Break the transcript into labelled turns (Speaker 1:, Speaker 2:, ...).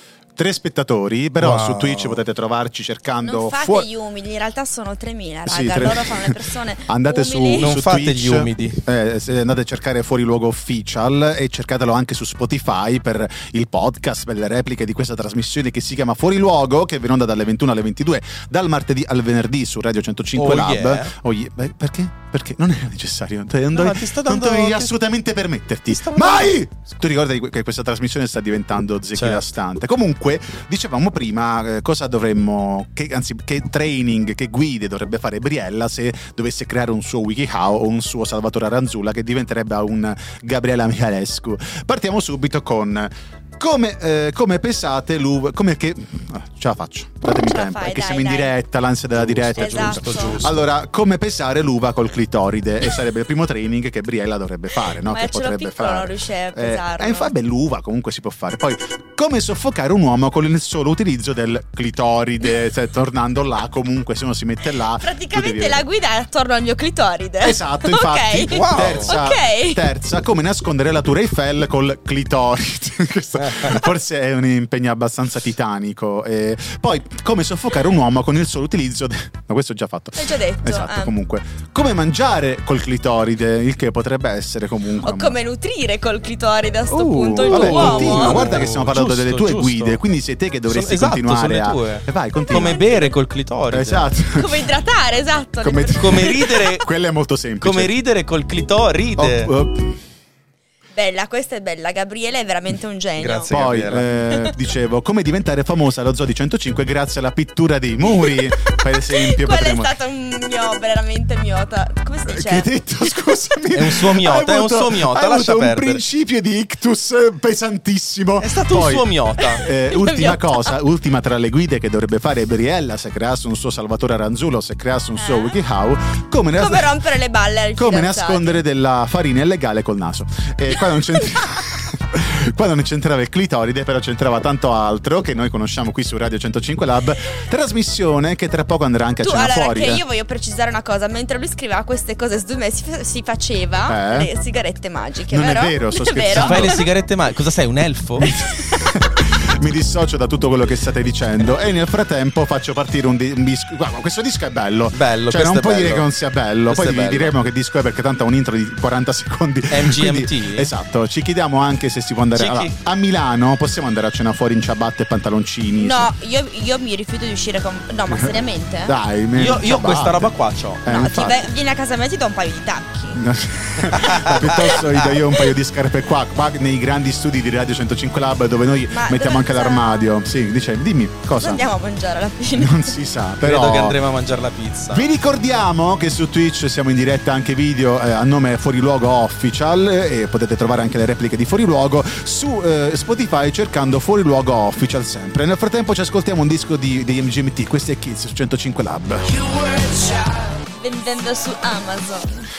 Speaker 1: tre spettatori. Però
Speaker 2: Wow.
Speaker 1: su Twitch potete trovarci cercando
Speaker 3: Non fate
Speaker 1: fuori.
Speaker 3: gli umili, in realtà sono 3000, raga.
Speaker 1: Sì, tre-
Speaker 3: Loro fanno le persone
Speaker 1: andate su,
Speaker 3: umili.
Speaker 2: Non
Speaker 1: su
Speaker 2: fate
Speaker 1: Twitch,
Speaker 2: gli umidi.
Speaker 1: eh, se andate a cercare fuori luogo official e cercatelo anche su Spotify per il podcast per le repliche di questa trasmissione che si chiama Fuori Luogo che è in onda dalle 21 alle 22 dal martedì al venerdì su Radio 105
Speaker 2: Oh,
Speaker 1: Lab
Speaker 2: yeah.
Speaker 1: Oh, yeah. Beh, perché? perché non era necessario Te- non,
Speaker 2: No,
Speaker 1: dovevi,
Speaker 2: ma ti sto
Speaker 1: non
Speaker 2: dando-
Speaker 1: dovevi
Speaker 2: ti-
Speaker 1: assolutamente permetterti
Speaker 2: ti stavo
Speaker 1: mai tu ricordi que- che questa trasmissione sta diventando zecchi
Speaker 2: Certo.
Speaker 1: da stante comunque dicevamo prima eh, cosa dovremmo che, anzi che training che guide dovrebbe fare Briella se dovesse creare un suo WikiHow o un suo Salvatore Aranzulla che diventerebbe un Gabriela Michalescu partiamo subito con come, eh, come pesate l'uva come che ah, ce la faccio datemi
Speaker 3: Ce la
Speaker 1: tempo
Speaker 3: fai,
Speaker 1: perché
Speaker 3: dai,
Speaker 1: siamo in
Speaker 3: dai.
Speaker 1: diretta l'ansia della diretta
Speaker 3: Esatto.
Speaker 1: giusto
Speaker 2: giusto, giusto.
Speaker 1: allora, come pesare l'uva col clitoride? E sarebbe il primo training che Briella dovrebbe fare, no?
Speaker 3: Ma
Speaker 1: che
Speaker 3: io ce l'ho
Speaker 1: potrebbe
Speaker 3: piccolo,
Speaker 1: fare.
Speaker 3: non esatto. riuscirei a
Speaker 1: Eh,
Speaker 3: pesarlo.
Speaker 1: eh, fa- beh, l'uva comunque si può fare. Poi, come soffocare un uomo con il solo utilizzo del clitoride? Cioè, tornando là, comunque, se uno si mette là. tu
Speaker 3: Praticamente
Speaker 1: devi-
Speaker 3: la guida è attorno al mio clitoride.
Speaker 1: Esatto, infatti.
Speaker 3: ok.
Speaker 2: Wow.
Speaker 1: Terza,
Speaker 3: Ok.
Speaker 1: terza, come nascondere la Tour Eiffel col clitoride. Questo forse è un impegno abbastanza titanico. E poi, come soffocare un uomo con il solo utilizzo. de- No, questo ho già fatto.
Speaker 3: L'hai già detto.
Speaker 1: Esatto,
Speaker 3: ah.
Speaker 1: comunque. Come mangiare col clitoride, il che potrebbe essere comunque.
Speaker 3: O come nutrire col clitoride a sto
Speaker 1: Uh,
Speaker 3: punto il
Speaker 1: vabbè,
Speaker 3: tuo uomo. eh.
Speaker 1: continua, guarda che stiamo parlando
Speaker 2: Giusto,
Speaker 1: delle tue
Speaker 2: giusto.
Speaker 1: guide, quindi sei te che dovresti
Speaker 2: Sono- esatto,
Speaker 1: continuare
Speaker 2: sono le
Speaker 1: a...
Speaker 2: tue.
Speaker 1: E vai, continua.
Speaker 2: Come bere col clitoride.
Speaker 1: Esatto.
Speaker 3: Come idratare, esatto. le
Speaker 1: Come-
Speaker 3: persone.
Speaker 2: Come ridere,
Speaker 1: Quella è molto semplice.
Speaker 2: come ridere col clitoride.
Speaker 1: Oh, oh,
Speaker 3: Bella, questa è bella. Gabriele è veramente un genio.
Speaker 2: Grazie. Sì,
Speaker 1: poi
Speaker 2: Gabriella.
Speaker 1: eh, dicevo, come diventare famosa allo Zoo di 105 grazie alla pittura dei muri, per esempio.
Speaker 3: Quello
Speaker 1: potremmo-
Speaker 3: è cioè. stato un mio, veramente miota. Come si
Speaker 1: Eh,
Speaker 3: dice?
Speaker 1: Che hai detto, scusami.
Speaker 2: È un suo miota,
Speaker 1: Hai
Speaker 2: è un suo miota,
Speaker 1: hai
Speaker 2: lascia
Speaker 1: avuto un
Speaker 2: perdere.
Speaker 1: principio di ictus eh, pesantissimo.
Speaker 2: È stato un
Speaker 1: Poi,
Speaker 2: suo miota.
Speaker 1: eh,
Speaker 3: Il
Speaker 1: ultima
Speaker 3: miota.
Speaker 1: cosa, ultima tra le guide che dovrebbe fare Briella se creasse un suo Salvatore Aranzulo, se creasse un suo
Speaker 3: Eh.
Speaker 1: WikiHow, come, nas-
Speaker 3: Come rompere le balle al
Speaker 1: come
Speaker 3: fidanzato.
Speaker 1: nascondere della farina illegale col naso. E qua non c'entra- qua non c'entrava il clitoride, però c'entrava tanto altro che noi conosciamo qui su Radio 105 Lab, trasmissione che tra poco andrà anche a
Speaker 3: Tu,
Speaker 1: cena
Speaker 3: allora,
Speaker 1: fuori.
Speaker 3: che
Speaker 1: eh.
Speaker 3: io voglio precisare una cosa: mentre lui scriveva queste cose, secondo me si, fa- si faceva
Speaker 1: Eh?
Speaker 3: le sigarette magiche,
Speaker 1: Non è
Speaker 3: vero?
Speaker 1: vero, sto
Speaker 3: Non è vero?
Speaker 1: scherzando.
Speaker 2: Fai le sigarette male. Cosa sei, un elfo?
Speaker 1: mi dissocio da tutto quello che state dicendo e nel frattempo faccio partire un, di- un disco. Guarda, questo disco è bello.
Speaker 2: Bello,
Speaker 1: Cioè,
Speaker 2: questo
Speaker 1: non
Speaker 2: è
Speaker 1: puoi dire
Speaker 2: bello.
Speaker 1: che non sia bello.
Speaker 2: Questo è
Speaker 1: Poi vi
Speaker 2: bello.
Speaker 1: diremo che disco è perché tanto ha un intro di 40 secondi.
Speaker 2: MGMT?
Speaker 1: Quindi, esatto, ci chiediamo anche se si può andare
Speaker 2: Ci
Speaker 1: allora,
Speaker 2: chi-
Speaker 1: a Milano. Possiamo andare a cena fuori in ciabatte e pantaloncini?
Speaker 3: No, io, io mi rifiuto di uscire con. No, ma seriamente?
Speaker 1: Dai, me-
Speaker 2: Io, io
Speaker 1: ciabatte.
Speaker 2: questa roba qua c'ho.
Speaker 1: Eh,
Speaker 3: No, ti
Speaker 1: infatti.
Speaker 3: ve- vieni a casa mia e ti do un paio di tacchi.
Speaker 1: No, piuttosto gli do io un paio di scarpe qua, qua nei grandi studi di Radio 105 Lab dove noi
Speaker 3: Ma
Speaker 1: mettiamo
Speaker 3: dove
Speaker 1: anche
Speaker 3: sta-
Speaker 1: l'armadio. Sì, dice, dimmi
Speaker 3: Cosa
Speaker 1: cosa.
Speaker 3: andiamo a mangiare alla fine?
Speaker 1: Non si sa, però
Speaker 2: Credo che andremo a mangiare la pizza.
Speaker 1: vi ricordiamo che su Twitch siamo in diretta anche video eh, a nome Fuori Luogo Official eh, e potete trovare anche le repliche di Fuori Luogo su eh, Spotify cercando Fuori Luogo Official sempre. Nel frattempo ci ascoltiamo un disco di, degli MGMT, questi è Kids su 105 Lab.
Speaker 3: Vendendo su Amazon.